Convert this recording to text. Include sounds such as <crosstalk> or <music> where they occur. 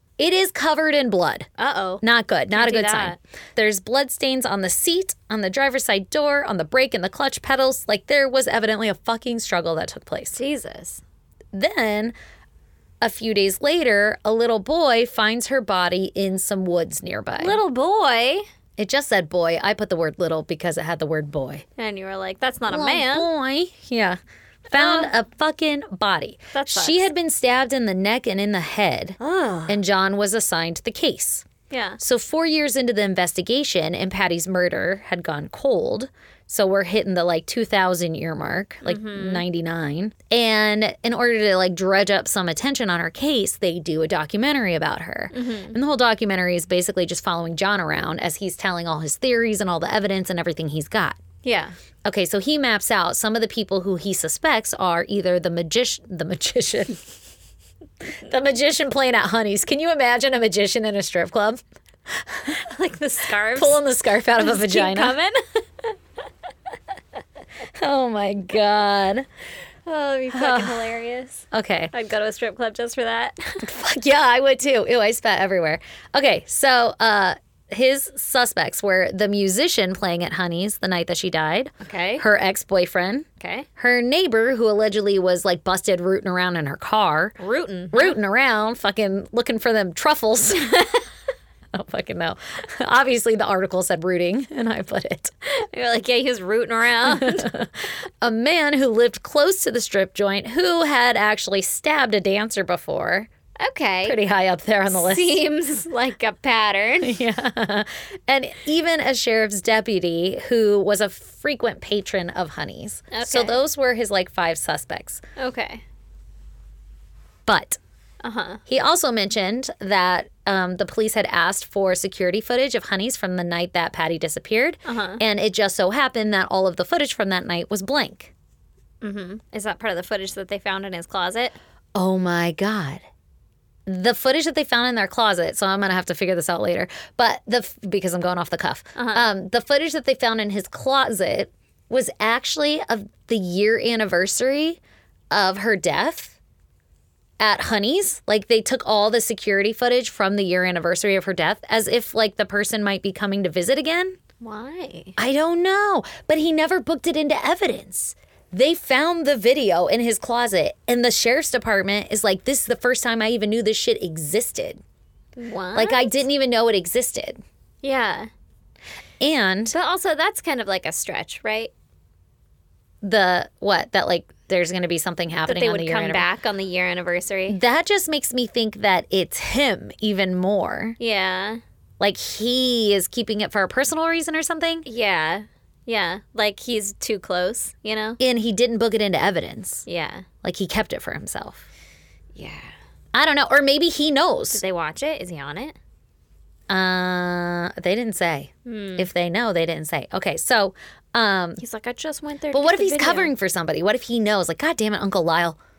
It is covered in blood. Uh oh. Not good. Not a do good sign. that. There's blood stains on the seat, on the driver's side door, on the brake and the clutch pedals. Like there was evidently a fucking struggle that took place. Jesus. Then, a few days later, a little boy finds her body in some woods nearby. Little boy. It just said boy. I put the word little because it had the word boy. And you were like, that's not a Little man. boy. Yeah. Found a fucking body. Uh, that sucks. she had been stabbed in the neck and in the head, and John was assigned the case. Yeah. So, four years into the investigation, and Patty's murder had gone cold. So, we're hitting the like 2000 year mark, like 99. And in order to like dredge up some attention on her case, they do a documentary about her. And the whole documentary is basically just following John around as he's telling all his theories and all the evidence and everything he's got. Yeah. <laughs> Okay, so he maps out some of the people who he suspects are either the magician, the magician, <laughs> the magician playing at Honey's. Can you imagine a magician in a strip club? Like the scarves. pulling the scarf <laughs> out of a keep vagina. <laughs> coming. Oh my god. oh, that'd be <laughs> fucking hilarious. Okay. I'd go to a strip club just for that. Yeah, I would too. Ew, I spat everywhere. Okay, so uh his suspects were the musician playing at Honey's the night that she died, <laughs> Okay. her ex boyfriend, Okay. her neighbor who allegedly was like busted rooting around in her car, Rootin'. rooting around, fucking looking for them <laughs> truffles. <laughs> I don't fucking know. <laughs> Obviously, the article said rooting, <laughs> and I put it. You're like, yeah, he was rooting around. A man who lived close to the strip joint who had actually stabbed a dancer before. <laughs> okay. Pretty high up there on the <laughs> list. Seems like a pattern. <laughs> Yeah. And even a sheriff's deputy who was a frequent patron of Honey's. So Okay. those were his like five suspects. Okay. But Uh huh. he also mentioned that um, the police had asked for security footage of Honey's from the night that Patty disappeared. And it just so happened that all of the footage from that night was blank. Is that part of the footage that they found in his closet? Oh my God. The footage that they found in their closet, so I'm gonna have to figure this out later. But the f- because I'm going off the cuff, um, the footage that they found in his closet was actually of the year anniversary of her death at Honey's. Like they took all the security footage from the year anniversary of her death, as if like the person might be coming to visit again. Why? I don't know, but he never booked it into evidence. They found the video in his closet, and the sheriff's department is like, This is the first time I even knew this shit existed. Why? Like, I didn't even know it existed. yeah. And But also, that's kind of like a stretch, right? the what that, like, there's going to be something happening That they on would the come year anniversary. back on the Mm-hmm. year anniversary. That just makes me think that it's him even more. Yeah. Like, he is keeping it for a personal reason or something, Yeah. Yeah. Like he's too close, you know? and he didn't book it into evidence. Yeah. Like, he kept it for himself. Yeah. I don't know. Or maybe he knows. Did they watch it? Is he on it? Uh, they didn't say. Hmm. If they know, they didn't say. Okay, so, um, He's like, I just went there. to but what get if the he's video." covering for somebody? What if he knows, like, God damn it, Uncle Lyle,